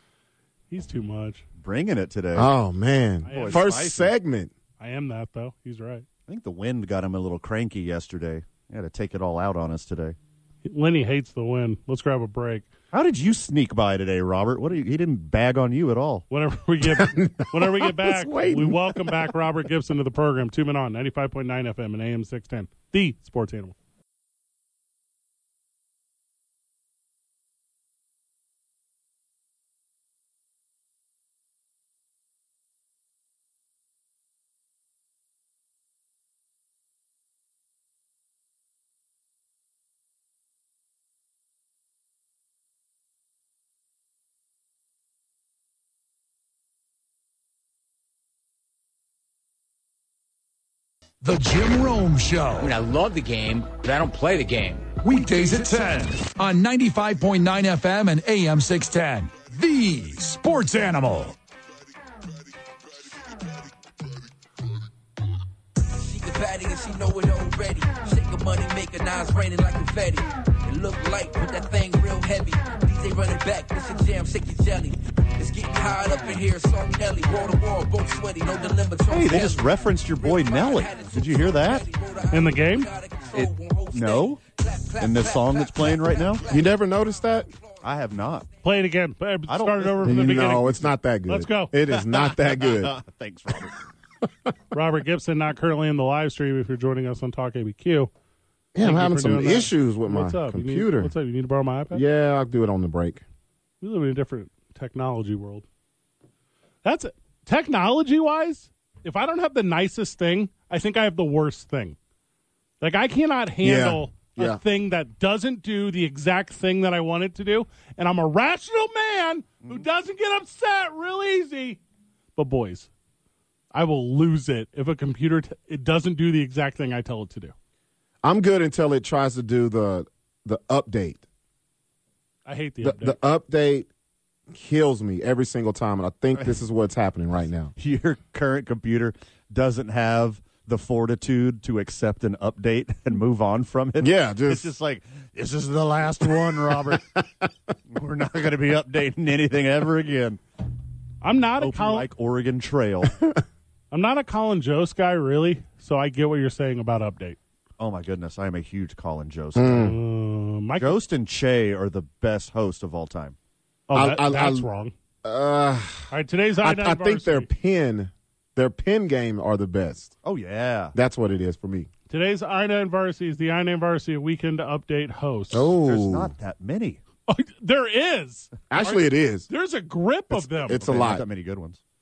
He's too much. Bringing it today. Oh man, am first spicy. segment. I am that though. He's right. I think the wind got him a little cranky yesterday. He had to take it all out on us today. Lenny hates the wind. Let's grab a break. How did you sneak by today, Robert? What are you, he didn't bag on you at all. Whenever we get whenever we get back, we waiting. welcome back Robert Gibson to the program. Two men on 95.9 FM and AM 610. The sports animal. The Jim Rome Show. I mean, I love the game, but I don't play the game. Weekdays at 10 on 95.9 FM and AM 610. The Sports Animal. She can patty and she know it already. Shake her money, make her nines raining like confetti. It look light, but that thing real heavy. DJ running back, it's a jam, shake your jelly. It's getting hot up in here, song Nelly. Wall to wall, both sweaty, no dilemma. Hey, they just referenced your boy Nelly. Did you hear that? In the game? It- no. In the song that's playing right now? You never noticed that? I have not. Play it again. Play- I don't Start it over from the beginning. No, it's not that good. Let's go. It is not that good. Thanks, Robert. Robert Gibson not currently in the live stream if you're joining us on Talk ABQ. Yeah, I'm you having for some doing that. issues with my What's up? You need- computer. what's up? You need to borrow my iPad? Yeah, I'll do it on the break. We live in a different technology world. That's it. Technology wise, if I don't have the nicest thing, I think I have the worst thing. Like I cannot handle Yeah. a Yeah. thing that doesn't do the exact thing that I want it to do. And I'm a rational man who Mm. doesn't get upset real easy. But boys, I will lose it if a computer t- it doesn't do the exact thing I tell it to do. I'm good until it tries to do the the update. I hate the, The, update. the update kills me every single time, and I think this is what's happening right now. your current computer doesn't have the fortitude to accept an update and move on from it. Yeah, it's just- just like this is the last one, Robert. We're not going to be updating anything ever again. I'm not a Hope you col- like Oregon Trail. I'm not a Colin Jost guy really, so I get what you're saying about update. oh my goodness, I am a huge Colin Jost. Hmm. fan. Uh, Mike, Jost and Che are the best hosts of all time. oh, I- that- I- that's I- wrong. Uh, All right, today's I, I, I think their pin, their pin game are the best. Oh yeah, That's what it is for me. today's Ina and Varsity is the Ina and Varsity weekend update host. Oh. there's not that many. there is. actually, it is. There's a grip of them. It's a Man, Not lot. that many good ones.